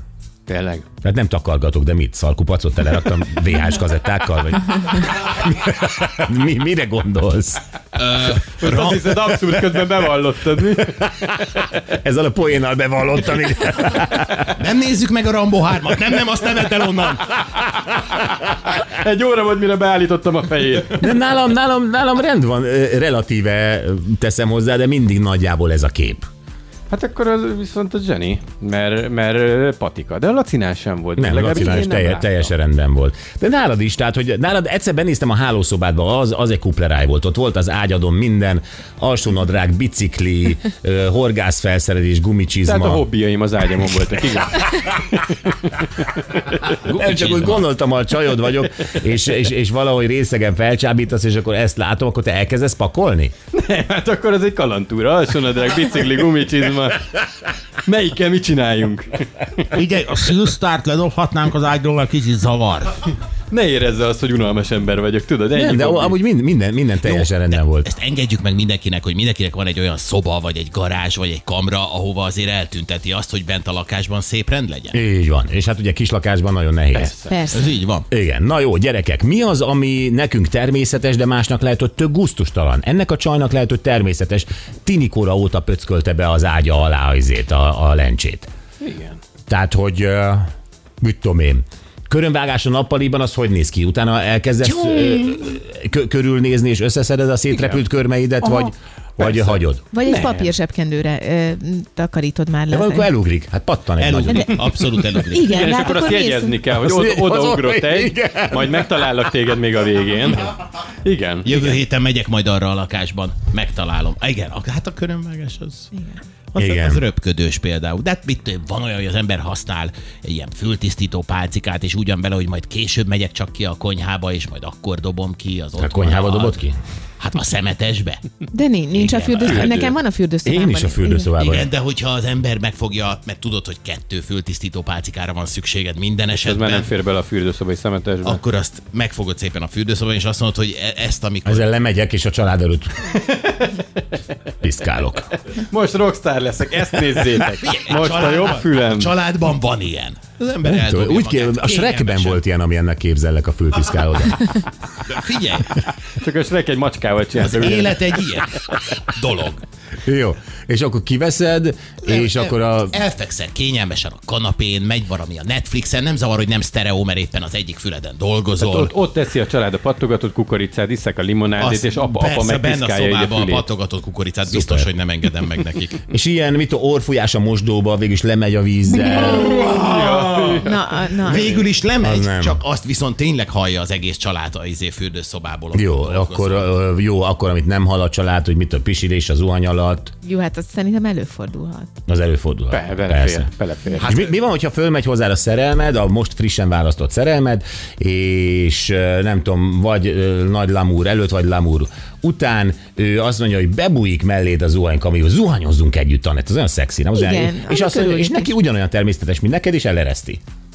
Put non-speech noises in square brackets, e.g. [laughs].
Tényleg. Hát nem takargatok, de mit? Szarkupacot teleraktam VHS kazettákkal? Vagy... Mi, mire gondolsz? Most azt hiszed, abszolút közben bevallottad, mi? Ezzel a poénnal bevallottam. ide. Nem nézzük meg a Rambo 3-at, nem, nem, azt nem vedd el onnan. Egy óra volt, mire beállítottam a fejét. De nálam, nálam, nálam rend van, ö, relatíve ö, teszem hozzá, de mindig nagyjából ez a kép. Hát akkor az viszont a Jenny, mert, mert ö, patika. De a lacinál sem volt. Nem, Legalábbis Lacinál én is nem telje, láttam. teljesen rendben volt. De nálad is, tehát, hogy nálad egyszer benéztem a hálószobádba, az, az egy kupleráj volt. Ott volt az ágyadon minden, alsónadrág, bicikli, ö, horgászfelszerelés, gumicsizma. Tehát a hobbiaim az ágyamon voltak, [laughs] igen. Hát Nem, csak úgy gondoltam, ha a csajod vagyok, és, és, és valahogy részegen felcsábítasz, és akkor ezt látom, akkor te elkezdesz pakolni? Hát akkor ez egy kalantúra, alsónadrág, bicikli, gumicsizma. Melyikkel mit csináljunk? Figyelj, a szűztárt ledobhatnánk az ágyról, mert kicsit zavar. Ne érezze azt, hogy unalmas ember vagyok, tudod? Ennyi Nem, de hobbi. amúgy mind, minden, minden teljesen rendben volt. Ezt engedjük meg mindenkinek, hogy mindenkinek van egy olyan szoba, vagy egy garázs, vagy egy kamra, ahova azért eltünteti azt, hogy bent a lakásban szép rend legyen. Így van. És hát ugye kislakásban nagyon nehéz. Persze. Ez így van. Igen, na jó, gyerekek, mi az, ami nekünk természetes, de másnak lehet, hogy tök gusztustalan? Ennek a csajnak lehet, hogy természetes. Tinikóra óta pöckölte be az ágya alá azért a, a lencsét. Igen. Tehát, hogy ö, mit tudom én, körönvágás a nappaliban az hogy néz ki? Utána elkezdesz ö, kö- körülnézni és összeszeded a szétrepült körmeidet, vagy, vagy hagyod? Vagy egy papír zsebkendőre ö, takarítod már le. De az akkor egy- elugrik, hát pattan egy nagyot. Elugrik, abszolút elugrik. Igen, Igen, és de hát akkor azt nézzük. jegyezni kell, hogy Azt oda, jegyezni- odaugrott egy, Igen. majd megtalállak téged még a végén. Igen. Jövő héten megyek majd arra a lakásban, megtalálom. Igen, a- hát a körömvágás az... Az, Igen. Igen. az röpködős például. De hát mit, tudom, van olyan, hogy az ember használ ilyen fültisztító pálcikát, és ugyan bele, hogy majd később megyek csak ki a konyhába, és majd akkor dobom ki az A otthon. konyhába dobod ki? Hát Hát a szemetesbe. De nincs, nincs a Igen, fürdőszobában. fürdő. Nekem van a fürdőszobában. Én is a fürdőszobában. Igen, de hogyha az ember megfogja, mert tudod, hogy kettő fültisztító pálcikára van szükséged minden Ez már nem esetben, fér bele a fürdőszobai szemetesbe. akkor azt megfogod szépen a fürdőszobában, és azt mondod, hogy e- ezt amikor... Ezzel lemegyek, és a család előtt [laughs] piszkálok. Most rockstar leszek, ezt nézzétek. Figyelj, Most a családban- jobb fülem. A családban van ilyen. Az ember Tudom, eldobja Úgy Hát magát. kér, a Shrekben Kényelmesen. volt ilyen, ami ennek képzellek a fülpiszkálódat. Figyelj, Csak a Shrek egy macskával az csinálta. élet egy ilyen dolog. Jó, és akkor kiveszed, és Nem, akkor nem. a... Elfekszel kényelmesen a kanapén, megy valami a Netflixen, nem zavar, hogy nem sztereó, mert éppen az egyik füleden dolgozol. Hát Ott, ott teszi a család a pattogatott kukoricát, iszek a limonádét, Azt és apa, apa persze meg benne a piszkálja így a szobában a fülét. patogatott kukoricát, biztos, hogy nem engedem meg nekik. És ilyen, mit tudom, orfújás a mosdóba, végül is lemegy a vízzel. Na, a- na. Végül is lemegy, nem. csak azt viszont tényleg hallja az egész család a izé fürdőszobából. ahol Jó, dolgozol. akkor, ö, jó, akkor amit nem hall a család, hogy mit a pisilés, az zuhany alatt, Jó, hát az szerintem előfordulhat. az előfordul. Be- Belefér, belefér. Hát, és mi, mi van, hogyha fölmegy hozzá a szerelmed, a most frissen választott szerelmed, és ö, nem tudom, vagy ö, nagy lamúr előtt, vagy lamúr után, ő azt mondja, hogy bebújik melléd a zuhanykamió, zuhanyozzunk együtt, Anett, az olyan szexi, nem? Az Igen, olyan, annak és, azt mondja, örülök és neki is. ugyanolyan természetes, mint neked, és elereszti.